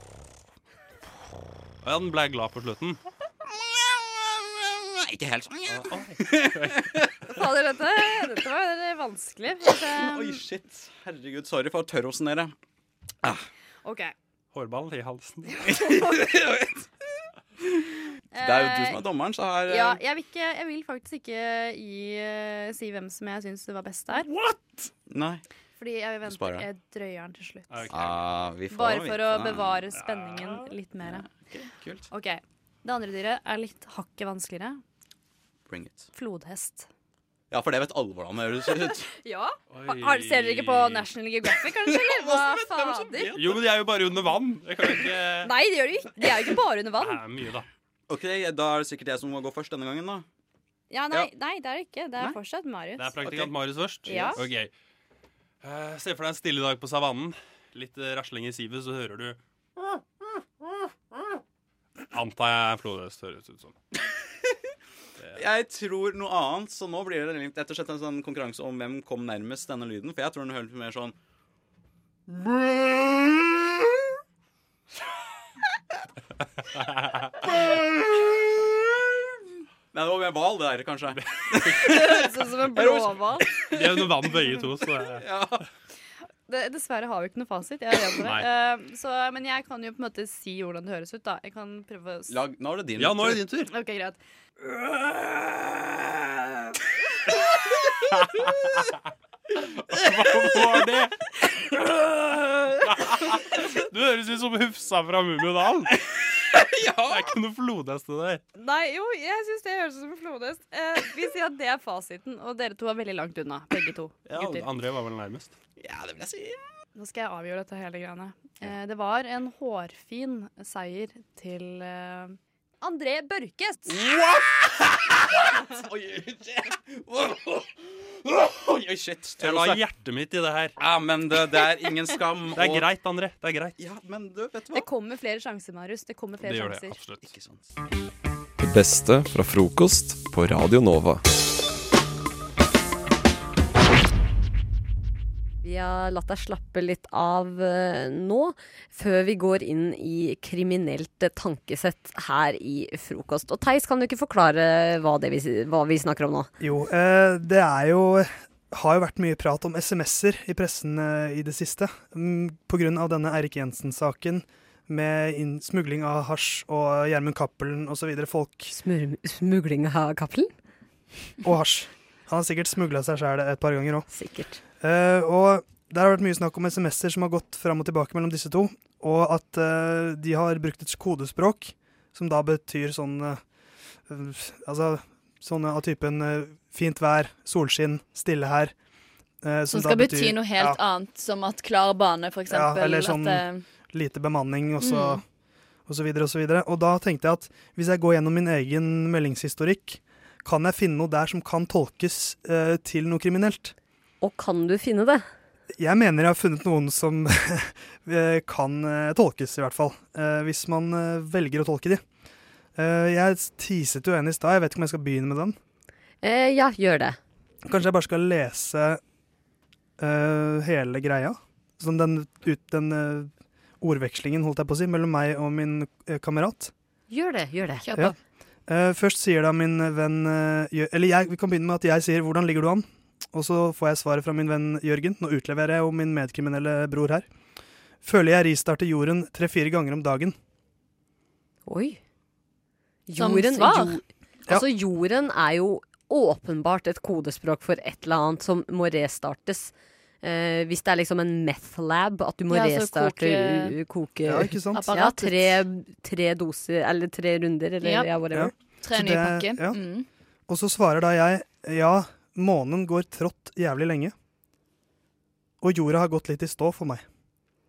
Og ja, den ble glad på slutten. Nei, ikke helt sånn. Fader, dette, dette var vanskelig. men, Oi, um, shit. Herregud, sorry for tørrosen, dere. Ah. OK. Hårball i halsen. Det er jo du som er dommeren, så her eh, ja, jeg vil, ikke, jeg vil faktisk ikke gi, eh, si hvem som jeg syns det var best der. Nei. Fordi jeg venter Sparer. jeg drøyeren til slutt. Ok. Ah, vi får Bare for å vite. bevare spenningen litt mer. Kult. OK. Det andre dyret er litt hakket vanskeligere. Bring it. Flodhest. Ja, for det vet alle hvordan det høres ut. Ja? Oi. Har, ser dere ikke på National Geographic, kanskje? Eller hva fader? Jo, men de er jo bare under vann. Jeg kan jo ikke Nei, det gjør de ikke. De er jo ikke bare under Det vann. er mye, da. OK, da er det sikkert jeg som må gå først denne gangen, da. Ja, nei, nei, nei, det er det ikke. Det er er Nei? fortsatt Marius. Det er praktikant Ok. Marius først. Ja. Ok. Eh, se for deg en stille dag på savannen. Litt eh, rasling i sivet, så hører du Antar jeg flodhest høres ut som. Jeg tror noe annet, så nå blir det litt- rett og slett en sånn konkurranse om hvem kom nærmest denne lyden. For jeg tror den høres mer sånn Nei, det var mer hval, det der, kanskje. Høres ut Sånn som en blåhval. De er under vann begge to, så det er Ja. Det- Dessverre har vi ikke noe fasit. Jeg er redd for det. Nei. Eh, så, men jeg kan jo på en måte si hvordan det høres ut, da. Jeg kan prøve å s- Lag, nå er det din Ja, nå er tur. det din tur. OK, greit. Hva var det? Du høres ut som Hufsa fra Mummidalen. Ja. Det er ikke noe flodhest i det der. Nei, jo, jeg syns det høres ut som en flodhest. Eh, vi sier at det er fasiten, og dere to er veldig langt unna, begge to. gutter. André var vel nærmest. Ja, det vil jeg si. Nå skal jeg avgjøre dette hele greiene. Eh, det var en hårfin seier til eh, André Børkes. Oi, Oi, oi, shit. Jeg la hjertet mitt i det her. Ja, men det, det er ingen skam. Det er og- greit, André. Det er greit. Ja, men du, vet du hva? Det kommer flere sjanser, Marius. Det kommer flere Det gjør det. sjanser. Absolutt. Ikke sant. Det beste fra frokost på Radio Nova. Vi har latt deg slappe litt av eh, nå, før vi går inn i kriminelt eh, tankesett her i frokost. Og Theis, kan du ikke forklare hva, det vi, s- hva vi snakker om nå? Jo, eh, det er jo har jo vært mye prat om SMS-er i pressen eh, i det siste. Mm, på grunn av denne Eirik Jensen-saken med inn, smugling av hasj og Gjermund Cappelen osv. folk Smur, smugling av Cappelen? og hasj. Han har sikkert smugla seg sjæl et par ganger òg. Sikkert. Eh, og der har det vært mye snakk om SMS-er som har gått fram og tilbake mellom disse to, og at eh, de har brukt et kodespråk som da betyr sånn eh, eh, Altså sånn av typen eh, fint vær, solskinn, stille her. eh, Som da skal bety betyr- noe helt annet, som at klar bane, for eksempel. ja, eller sånn at, eh, lite bemanning, og så, Mm. og så videre og så videre. Og da tenkte jeg at hvis jeg går gjennom min egen meldingshistorikk, kan jeg finne noe der som kan tolkes eh, til noe kriminelt? Og kan du finne det? Jeg mener jeg har funnet noen som eh, kan eh, tolkes, i hvert fall. eh, hvis man eh, velger å tolke de. Eh, jeg teaset jo en i stad, jeg vet ikke om jeg skal begynne med den. Eh, ja, gjør det. Kanskje jeg bare skal lese eh, hele greia? Sånn den, ut, den eh, ordvekslingen, holdt jeg på å si, mellom meg og min eh, kamerat. Gjør det, gjør det. Ja. Eh, først sier da min venn eh, Jø- Eller jeg, vi kan begynne med at jeg sier 'hvordan ligger du an?' Og så får jeg svaret fra min venn Jørgen. Nå utleverer jeg jo min medkriminelle bror her. Føler jeg ristarter jorden tre-fire ganger om dagen. Oi. Som Jorden, svar? Jo, altså, jorden er jo åpenbart et kodespråk for et eller annet som må restartes. Eh, hvis det er liksom en meth lab, at du må Ja, altså restarte koke- u- koke Ja, ikke sant? Ja, Apparatet. tre, tre doser, eller tre runder, eller ja, whatever. Tre Så nye det- pakker. ja. Mm. Og så svarer da jeg 'ja, månen går trått jævlig lenge'. Og jorda har gått litt i stå for meg.